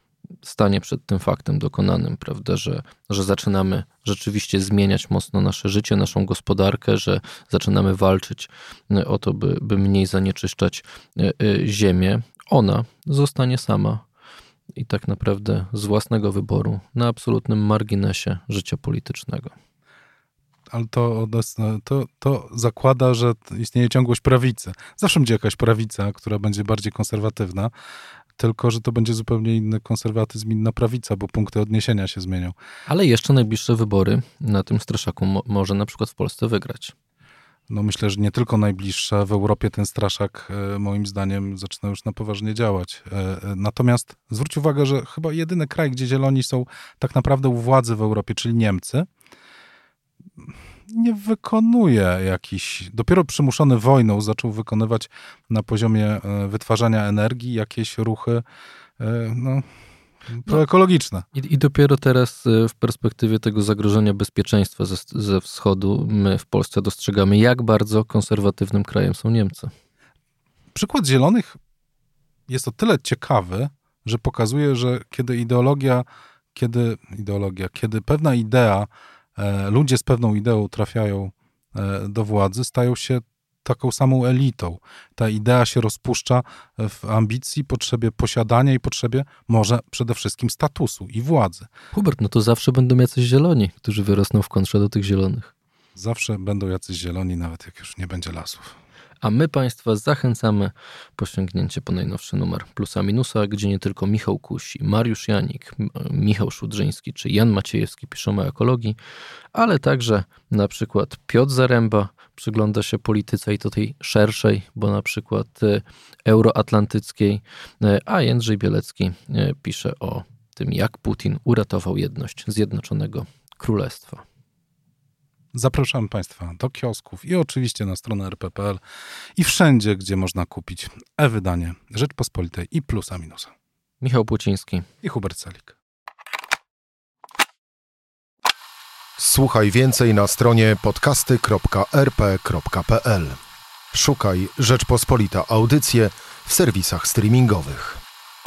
stanie przed tym faktem dokonanym, prawda, że, że zaczynamy rzeczywiście zmieniać mocno nasze życie, naszą gospodarkę, że zaczynamy walczyć e, o to, by, by mniej zanieczyszczać e, ziemię, ona zostanie sama i tak naprawdę z własnego wyboru na absolutnym marginesie życia politycznego. Ale to, to, to zakłada, że istnieje ciągłość prawicy. Zawsze będzie jakaś prawica, która będzie bardziej konserwatywna, tylko że to będzie zupełnie inny konserwatyzm, inna prawica, bo punkty odniesienia się zmienią. Ale jeszcze najbliższe wybory na tym straszaku mo może na przykład w Polsce wygrać no myślę, że nie tylko najbliższa. W Europie ten straszak e, moim zdaniem zaczyna już na poważnie działać. E, e, natomiast zwróć uwagę, że chyba jedyny kraj, gdzie zieloni są tak naprawdę u władzy w Europie, czyli Niemcy, nie wykonuje jakiś, dopiero przymuszony wojną zaczął wykonywać na poziomie wytwarzania energii jakieś ruchy, no, proekologiczne. No, i, I, dopiero teraz y, w perspektywie tego zagrożenia bezpieczeństwa ze, ze wschodu my w Polsce dostrzegamy, jak bardzo konserwatywnym krajem są Niemcy. Przykład Zielonych jest o tyle ciekawy, że pokazuje, że kiedy ideologia, kiedy ideologia, kiedy pewna idea, e, ludzie z pewną ideą trafiają e, do władzy, stają się taką samą elitą. Ta idea się rozpuszcza w ambicji, potrzebie posiadania i potrzebie może przede wszystkim statusu i władzy. Hubert, no to zawsze będą jacyś zieloni, którzy wyrosną w kontrze do tych zielonych. Zawsze będą jacyś zieloni, nawet jak już nie będzie lasów. A my Państwa zachęcamy po sięgnięcie po najnowszy numer Plusa Minusa, gdzie nie tylko Michał Kusi, Mariusz Janik, Michał Szudrzyński czy Jan Maciejewski piszą o ekologii, ale także na przykład Piotr Zaręba, przygląda się polityce i to tej szerszej, bo na przykład e, euroatlantyckiej, e, a Jędrzej Bielecki e, pisze o tym, jak Putin uratował jedność Zjednoczonego Królestwa. Zapraszam Państwa do kiosków i oczywiście na stronę rp.pl i wszędzie, gdzie można kupić e-wydanie Rzeczpospolitej i plusa minusa. Michał Płuciński i Hubert Celik. Słuchaj więcej na stronie podcasty.rp.pl. Szukaj Rzeczpospolita Audycje w serwisach streamingowych.